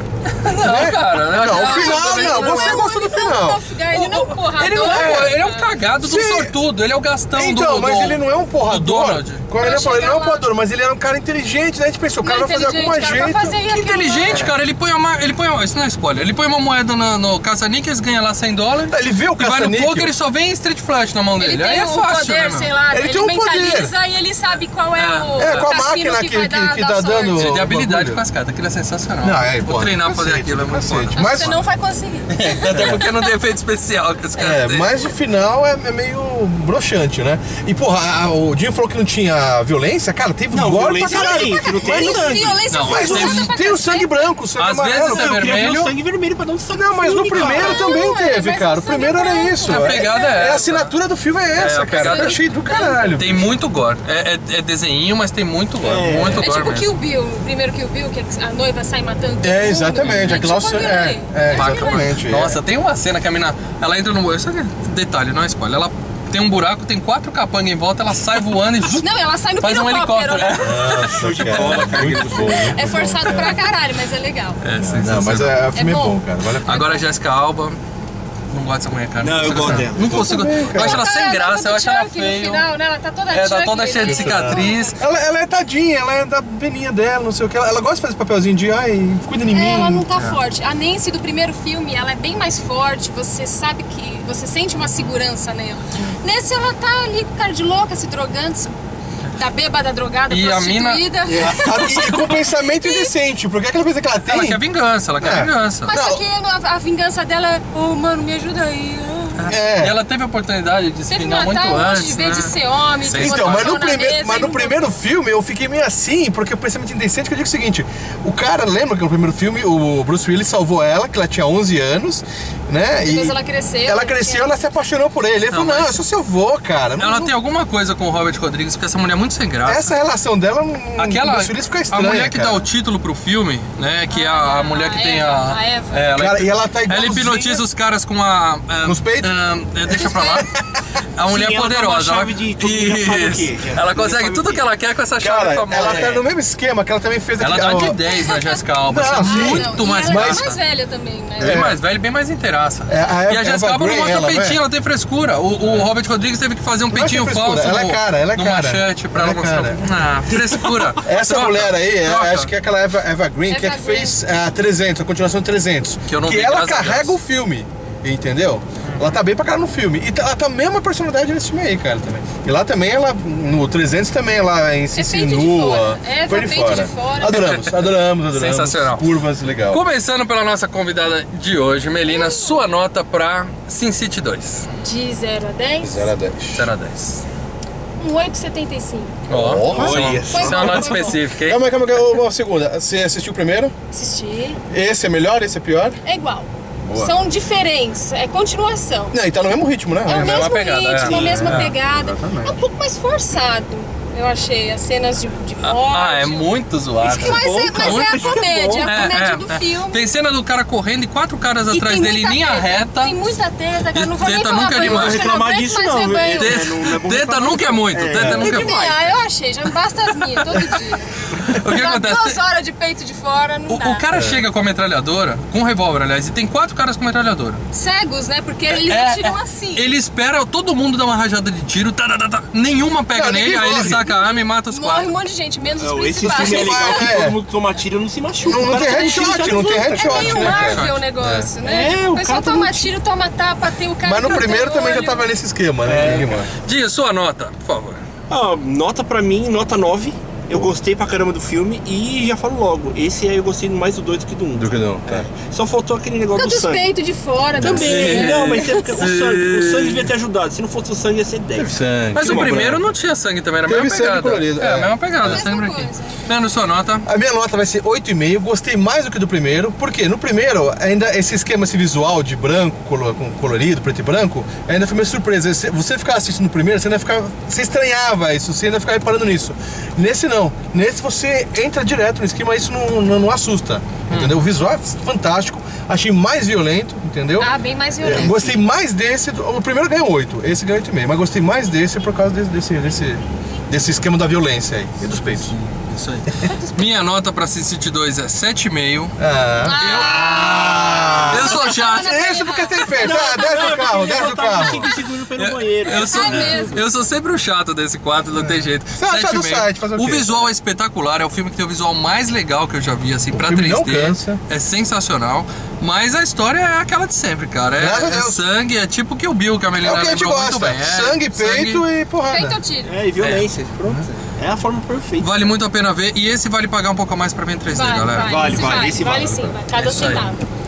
Não, Né? cara. eu Não, acho o final não, não você é. gosta do Ele não é final. guy, ele não é um porrador. Ele, não é, ele é um cagado do Sim. sortudo, ele é o Gastão Então, do, mas do- ele não é um do porrador. Donald. Como ele falou, ele não é um porrador, mas ele era um cara inteligente, né? A gente pensou, o cara Não é vai fazer alguma jeito. Que inteligente, cara. Ele põe uma. Ele põe uma. Isso não é spoiler. Ele põe uma moeda na- no caça-níqueis, ganha lá 100 dólares. Ele vê o E vai no poker e só vem Street Flash na mão dele. Ele Aí é fácil, poder, né, sei lá, Ele ele, tem um mentaliza e ele sabe qual é, É. o É, com a máquina que, que- dá sorte. dano- Ele tem habilidade com as cartas, aquilo é sensacional. Não, é, Vou treinar pra fazer aquilo, é muito cacete. foda. Mas- Você não vai conseguir. Até porque não tem efeito especial que os caras É, têm. mas o final é, é meio broxante, né? E, porra, a- o Dinho falou que não tinha violência. Cara, teve Não, gore pra violência caralho. tem, não tem Mas sangue. Violência Não, Mas mas forçada tem- pra tem o cacete. sangue branco, o sangue Às amarelo. vezes é? Eu queria ver vermelho. o sangue vermelho pra dar um sangue Não, mas no cara. primeiro também Não, teve, mas cara. o primeiro era branco. isso. A pegada é É a essa. assinatura do filme é É, essa, a cara. pegada- Eu achei do caralho. Tem muito gore. É, é, é desenhinho, mas tem muito gore. É. Muito É gore tipo mesmo. Kill Bill, o primeiro Kill Bill, que a noiva sai matando todo É, mundo. Exatamente. É Aquilo tipo é, é, exatamente. Nossa, tem uma cena que a mina. Ela entra no. Isso aqui é detalhe, não é spoiler. Ela tem um buraco, tem quatro capangas em volta, ela sai voando e Não, ela sai no faz um helicóptero. né? Nossa, cara, muito bom. muito É forçado pra caralho, mas é legal. É, é Não, sensacional. mas é, o filme é, É bom. bom. cara. Vale a pena. Agora a Jéssica Alba. Não gosto dessa mulher, cara. Não, eu gosto dela. Não consigo. também, Eu acho ela Ela sem tá graça, eu acho ela feia. final, né? Ela tá toda É, tá toda cheia de cicatriz. Ela, ela é tadinha, ela é da beninha dela, não sei o que. Ela, ela gosta de fazer papelzinho de ai, cuida de mim. É, ela não tá É. forte. A Nancy do primeiro filme, ela é bem mais forte. Você sabe que. Você sente uma segurança nela. Nesse, ela tá ali com cara de louca, se drogando, se- tá bêbada, drogada, E a mina- prostituída. E, e com pensamento indecente, porque aquela coisa que ela tem. Ela quer vingança, ela quer É. vingança. Mas Não. só que a, a vingança dela é, ô mano, me ajuda aí. Ah." É. E ela teve a oportunidade de se Teve que muito antes. de vez de né? ser homem, de Então, a mas no, primeiro, mesa mas no primeiro filme eu fiquei meio assim, porque o pensamento indecente que eu digo o seguinte: o cara lembra que no primeiro filme o Bruce Willis salvou ela, que ela tinha 11 anos, né? Depois e ela cresceu, Ela né, cresceu, ela se apaixonou por ele. Ele Não, falou: Não, eu sou seu avô, cara. Não- Ela não- tem alguma coisa com o Robert Rodrigues, porque essa mulher é muito sem graça. Essa relação dela, não- Aquela, o Bruce Willis fica a estranha. mulher que cara. dá o título pro filme, né? Que é a, a mulher que a tem Eva, a. a Eva. é, ela, Cara, e ela tá ela igualzinha- hipnotiza os caras com a. a Com os peitos? É, deixa pra lá. A mulher Sim, ela poderosa. quê, Isso. já. Ela consegue tudo o que quê. ela quer com essa chave Cara, famosa. ela tá no mesmo esquema que ela também fez Ela aqui. dá ó. de 10 na Jessica Alba. Não, assim, sim. muito mais ela é gasta. mais velha também, né? Bem mais velha e bem mais inteiraça. É, e a Jessica Alba não ela, peitinho, ela tem frescura. O, o Robert Rodrigues teve que fazer um peitinho que falso ela é no, cara, ela é cara. manchete pra ela Ela mostrar. Ah, frescura. Essa mulher aí, acho que é aquela Eva, Green, que é que fez a 300, a continuação de 300. Que eu não vi, ela carrega o filme, entendeu? Ela tá bem pra caralho no filme. E tá- ela tá a mesma personalidade nesse filme aí, cara, também. E lá também, ela, no 300 também, ela em- se É de insinua. fora. É, foi peito de fora. Adoramos, adoramos, adoramos. Sensacional. Curvas, legal. Começando pela nossa convidada de hoje, Melina, sua nota pra Sin City 2. De 0 a 10, 0 a 10. 0 a 10. um 8,75. Ó, Olha isso é uma- é uma nota específica, hein? Calma aí, calma aí, ô, ô, segunda. Você assistiu o primeiro? Assisti. Esse é melhor, esse é pior? É igual. Boa. São diferentes, é continuação. Não, e tá no mesmo ritmo, né? É o a mesma mesmo pegada, ritmo, é. a mesma É, pegada. exatamente. É um pouco mais forçado, eu achei. As cenas de, de morte. Ah, é muito zoado. Mas, é, cara. mas é a comédia, é a É, comédia é, do é. filme. Tem cena do cara correndo e quatro caras E atrás dele em linha teta, reta. Tem muita teta, cara. Não vou nem Teta tomar nunca é demais. hoje, que eu não Reclamar disso não. Teta- Teta, é nunca é muito. É. Teta nunca é muito. ah, eu achei, já me basta as minhas, todo dia. O que acontece? duas horas de peito de fora, não O, dá. o cara chega com a metralhadora, com um revólver, aliás, e tem quatro caras com metralhadora. Cegos, né? Porque eles É, atiram é, assim. Ele espera todo mundo dar uma rajada de tiro, tá, tá, tá, tá. nenhuma pega Não, nele, aí ele morre. saca a arma e mata os Morre um quatro. monte de gente, menos os Não, esse principais. filme é legal que É. todo mundo toma tiro e não se machuca. Não, não O tem headshot, não tem headshot. É meio né? Marvel o negócio, né? É, o o pessoal cara toma tiro, toma tapa, tem o cara Mas no primeiro o também já tava nesse esquema, né? Morre. Dia, sua nota, por favor. Ah, nota pra mim, nota 9. Eu gostei pra caramba do filme e já falo logo, esse aí eu gostei mais do 2 do que do 1. Um. Do que não, tá. Só faltou aquele negócio Fica do sangue. peitos de fora. Também, Sim. não, mas é porque o sangue, o sangue devia ter ajudado. Se não fosse o sangue, ia ser 10. sangue. Mas o uma primeiro branca. não tinha sangue também, era a mesma pegada. colorido, é, a é. mesma pegada, Mesma sangue branquinho. Leandro, sua nota? A minha nota vai ser 8,5. Gostei mais do que do primeiro. Porque no primeiro, ainda esse esquema esse visual de branco, colorido, preto e branco, ainda foi meio surpresa. Você- ficava assistindo o primeiro, você ainda ficava. Você estranhava isso, você ainda ficava reparando nisso. Nesse não. Nesse você entra direto no esquema, isso não, não, não assusta. Entendeu? O visual é fantástico. Achei mais violento, entendeu? Ah, bem mais É, violento. gostei mais desse. do- O primeiro ganhou 8, esse ganhou 8,5. Mas gostei mais desse por causa desse, desse, desse, desse esquema da violência aí. E dos peitos. Isso aí. Minha nota pra Sin City 2 é 7,5. Ah. Eu sou chato. Isso porque tem peito. Ah, desce do carro, desce do carro. 5 segundos pelo banheiro. Eu sou, É eu sou sempre o chato desse quadro, não tem jeito. Você acha do 7,5. site, fazer o o visual é espetacular, é o filme que tem o visual mais legal que eu já vi, assim, pra filme 3D. não cansa. É sensacional. Mas a história é aquela de sempre, cara. A É, é sangue, é tipo que o Bill, que a É Melina o que a gente gosta. bem. É, Sangue, peito e porrada. Peito ou tiro? É, e violência. Pronto. É a forma perfeita. Vale muito a pena ver. E esse vale pagar um pouco a mais pra ver em 3D, Vale, galera. vale, Vale, esse vale, vale, esse vale vale. sim, vai. Cada É centavo.